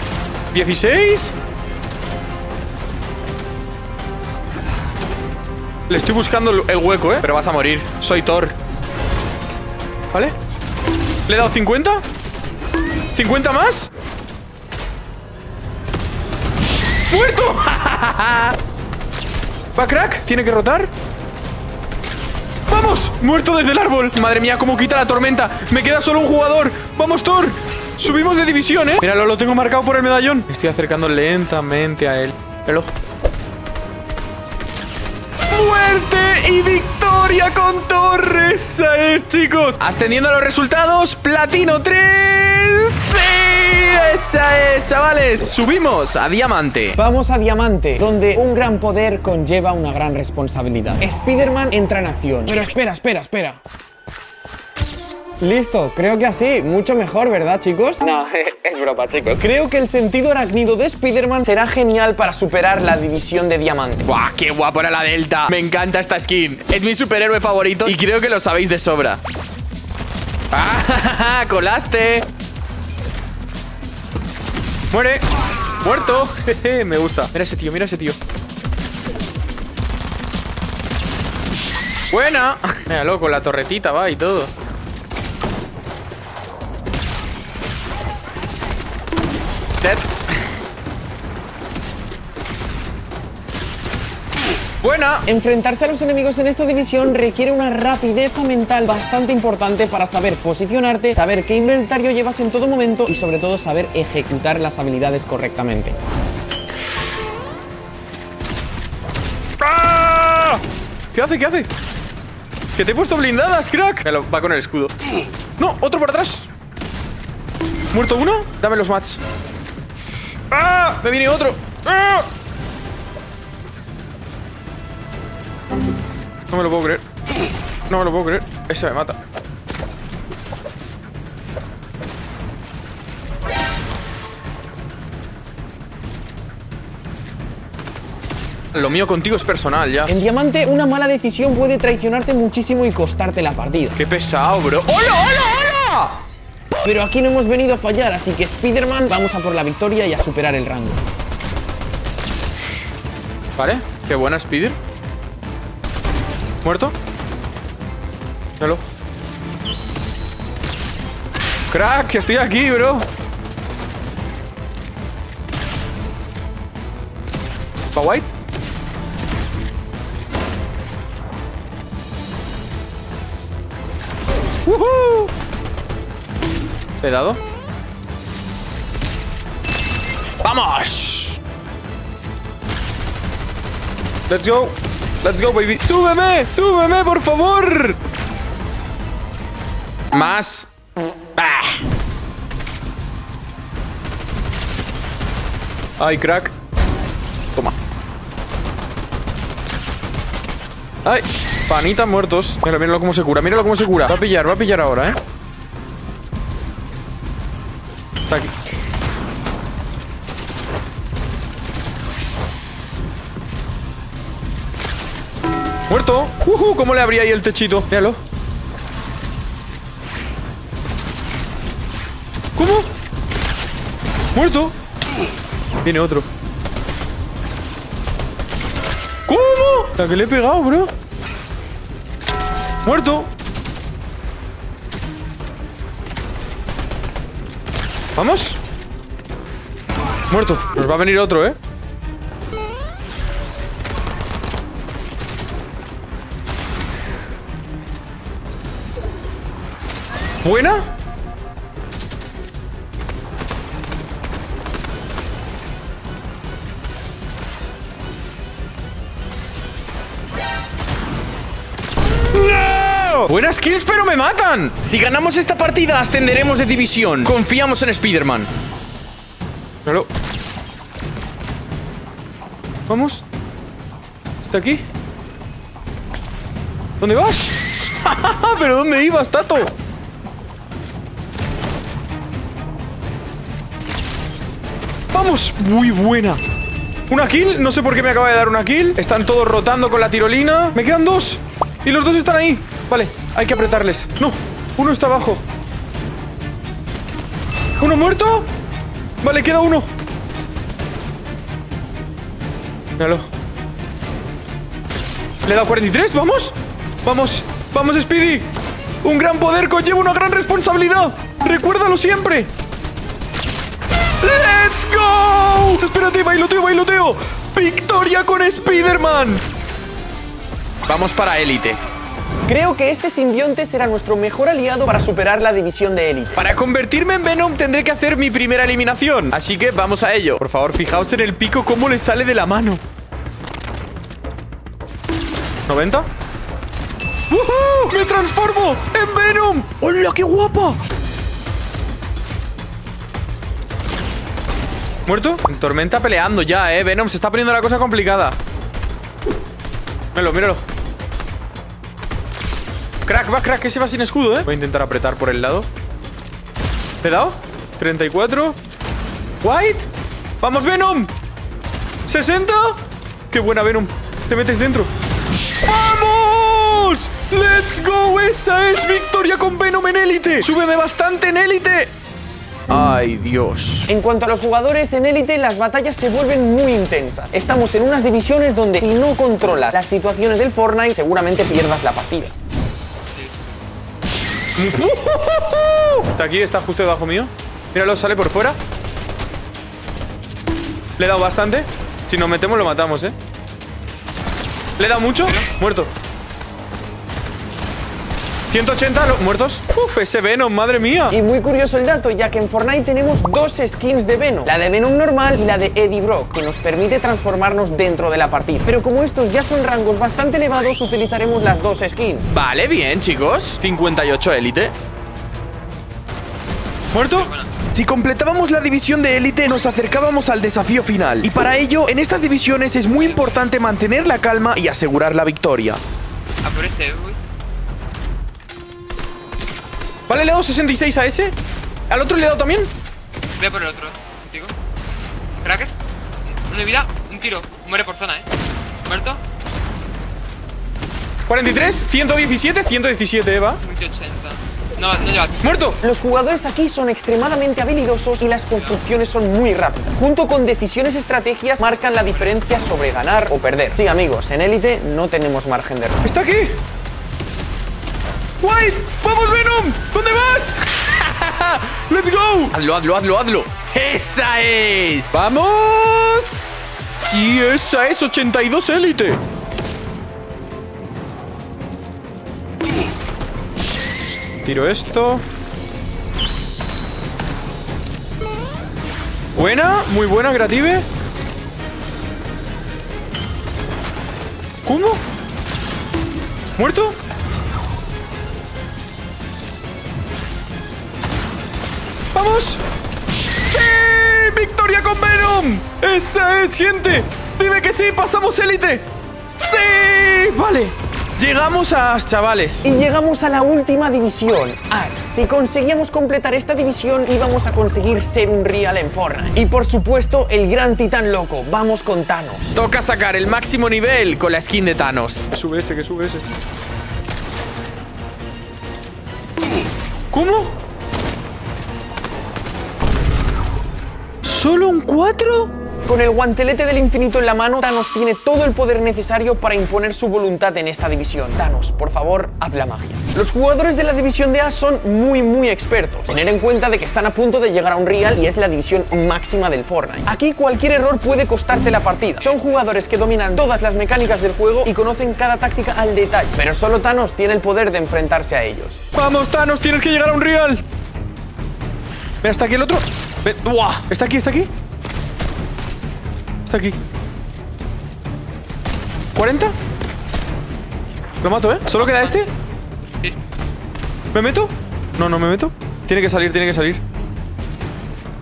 16. Le estoy buscando el, el hueco, ¿eh? Pero vas a morir. Soy Thor. ¿Vale? ¿Le he dado 50? ¿50 más? ¡Muerto! ¿Va crack? ¿Tiene que rotar? ¡Vamos! ¡Muerto desde el árbol! Madre mía, cómo quita la tormenta Me queda solo un jugador ¡Vamos, Thor! Subimos de división, ¿eh? Míralo, lo tengo marcado por el medallón Me estoy acercando lentamente a él Reloj ¡Muerte y victoria con Torres! ¡Esa es, chicos! Ascendiendo a los resultados, Platino 3. ¡Sí! ¡Esa es, chavales! Subimos a Diamante. Vamos a Diamante, donde un gran poder conlleva una gran responsabilidad. Spider-Man entra en acción. Pero espera, espera, espera. Listo, creo que así, mucho mejor, ¿verdad, chicos? No, es broma, chicos. Creo que el sentido arácnido de Spider-Man será genial para superar la división de diamante. ¡Buah, qué guapo era la Delta! Me encanta esta skin. Es mi superhéroe favorito y creo que lo sabéis de sobra. ¡Ah! ¡Colaste! ¡Muere! ¡Muerto! Me gusta. Mira ese tío, mira ese tío. Buena. Mira, loco, la torretita va y todo. Enfrentarse a los enemigos en esta división requiere una rapidez mental bastante importante para saber posicionarte, saber qué inventario llevas en todo momento y sobre todo saber ejecutar las habilidades correctamente. ¡Ah! ¿Qué hace? ¿Qué hace? Que te he puesto blindadas, crack. Me lo- Va con el escudo. No, otro por atrás. ¿Muerto uno? Dame los mats. ¡Ah! Me viene otro. ¡Ah! No me lo puedo creer. No me lo puedo creer. Ese me mata. Lo mío contigo es personal ya. En diamante, una mala decisión puede traicionarte muchísimo y costarte la partida. Qué pesado, bro. ¡Hola, hola, hola! Pero aquí no hemos venido a fallar, así que Spider-Man, vamos a por la victoria y a superar el rango. Vale, qué buena Spider. ¿Muerto? Míralo. Crack, estoy aquí, bro. ¿Va white? ¡Woohoo! ¿Le he dado? ¡Vamos! Let's go. Let's go, baby. ¡Súbeme! ¡Súbeme, por favor! Más. Ah. Ay, crack. Toma. Ay, panitas muertos. Mira, míralo cómo se cura. Míralo cómo se cura. Va a pillar, va a pillar ahora, ¿eh? Está aquí. ¡Muerto! Uh ¿Cómo le abría ahí el techito? Míralo. ¿Cómo? ¡Muerto! Viene otro. ¿Cómo? La que le he pegado, bro. Muerto. ¿Vamos? Muerto. Nos va a venir otro, ¿eh? ¿Buena? Buenas kills, pero me matan. Si ganamos esta partida, ascenderemos de división. Confiamos en Spider-Man. Míralo. Vamos. ¿Está aquí? ¿Dónde vas? ¿Pero dónde ibas, Tato? ¡Vamos! Muy buena. Una kill. No sé por qué me acaba de dar una kill. Están todos rotando con la tirolina. Me quedan dos. Y los dos están ahí. Vale, hay que apretarles. No, uno está abajo. ¿Uno muerto? Vale, queda uno. Míralo. Le he dado 43, ¿vamos? Vamos, vamos, Speedy. Un gran poder conlleva una gran responsabilidad. Recuérdalo siempre. ¡Let's go! Espérate, bailoteo, bailoteo. ¡Victoria con Spider-Man! Vamos para élite. Creo que este simbionte será nuestro mejor aliado para superar la división de élite. Para convertirme en Venom tendré que hacer mi primera eliminación. Así que vamos a ello. Por favor, fijaos en el pico cómo le sale de la mano. ¿90? ¡Woohoo! ¡Me transformo en Venom! ¡Hola, qué guapa! ¿Muerto? En tormenta peleando ya, eh. Venom se está poniendo la cosa complicada. Míralo, míralo. Crack, va, crack, que se va sin escudo, ¿eh? Voy a intentar apretar por el lado. ¿Le he dado? 34. White. ¡Vamos, Venom! ¿60? ¡Qué buena, Venom! Te metes dentro. ¡Vamos! ¡Let's go! ¡Esa es victoria con Venom en élite! ¡Súbeme bastante en élite! ¡Ay, Dios! En cuanto a los jugadores en élite, las batallas se vuelven muy intensas. Estamos en unas divisiones donde si no controlas las situaciones del Fortnite, seguramente pierdas la partida. Está aquí, está justo debajo mío. Míralo, sale por fuera. Le he dado bastante. Si nos metemos, lo matamos, ¿eh? ¿Le he dado mucho? Muerto. 180 lo- muertos. Uf, ese Venom, madre mía. Y muy curioso el dato, ya que en Fortnite tenemos dos skins de Venom, la de Venom normal y la de Eddie Brock, que nos permite transformarnos dentro de la partida. Pero como estos ya son rangos bastante elevados, utilizaremos las dos skins. Vale, bien, chicos. 58 élite. ¿Muerto? Si completábamos la división de élite, nos acercábamos al desafío final. Y para ello, en estas divisiones es muy importante mantener la calma y asegurar la victoria. A por este, Vale, le he dado 66 a ese. ¿Al otro le he dado también? Voy a por el otro, contigo. Cracker. Una vida, un tiro. Muere por zona, eh. Muerto. 43, 117, 117, Eva. 180. No, no lleva. ¡Muerto! Los jugadores aquí son extremadamente habilidosos y las construcciones son muy rápidas. Junto con decisiones y estrategias marcan la diferencia sobre ganar o perder. Sí, amigos, en élite no tenemos margen de error. ¡Está aquí! ¡White! ¡Vamos, Venom! ¿Dónde vas? ¡Let's go! Hazlo, hazlo, hazlo, hazlo. ¡Esa es! ¡Vamos! Sí, esa es 82 élite. Tiro esto. Buena, muy buena, Grative. ¿Cómo? ¿Muerto? ¡Vamos! ¡Sí! ¡Victoria con Venom! ¡Esa es, gente! ¡Dime que sí! ¡Pasamos élite! ¡Sí! Vale. Llegamos a As, chavales. Y llegamos a la última división, As. Si conseguíamos completar esta división, íbamos a conseguir ser un real en Fortnite. Y por supuesto, el gran titán loco. Vamos con Thanos. Toca sacar el máximo nivel con la skin de Thanos. Que sube ese, que sube ese. ¿Cómo? ¿Solo un 4? Con el guantelete del infinito en la mano, Thanos tiene todo el poder necesario para imponer su voluntad en esta división. Thanos, por favor, haz la magia. Los jugadores de la división de As son muy, muy expertos. Tener en cuenta de que están a punto de llegar a un Real y es la división máxima del Fortnite. Aquí cualquier error puede costarte la partida. Son jugadores que dominan todas las mecánicas del juego y conocen cada táctica al detalle. Pero solo Thanos tiene el poder de enfrentarse a ellos. ¡Vamos, Thanos! ¡Tienes que llegar a un Real! Mira, está aquí el otro. Ven. ¡Uah! ¿Está aquí? ¿Está aquí? Está aquí. ¿40? Lo mato, ¿eh? ¿Solo queda este? ¿Me meto? No, no me meto. Tiene que salir, tiene que salir.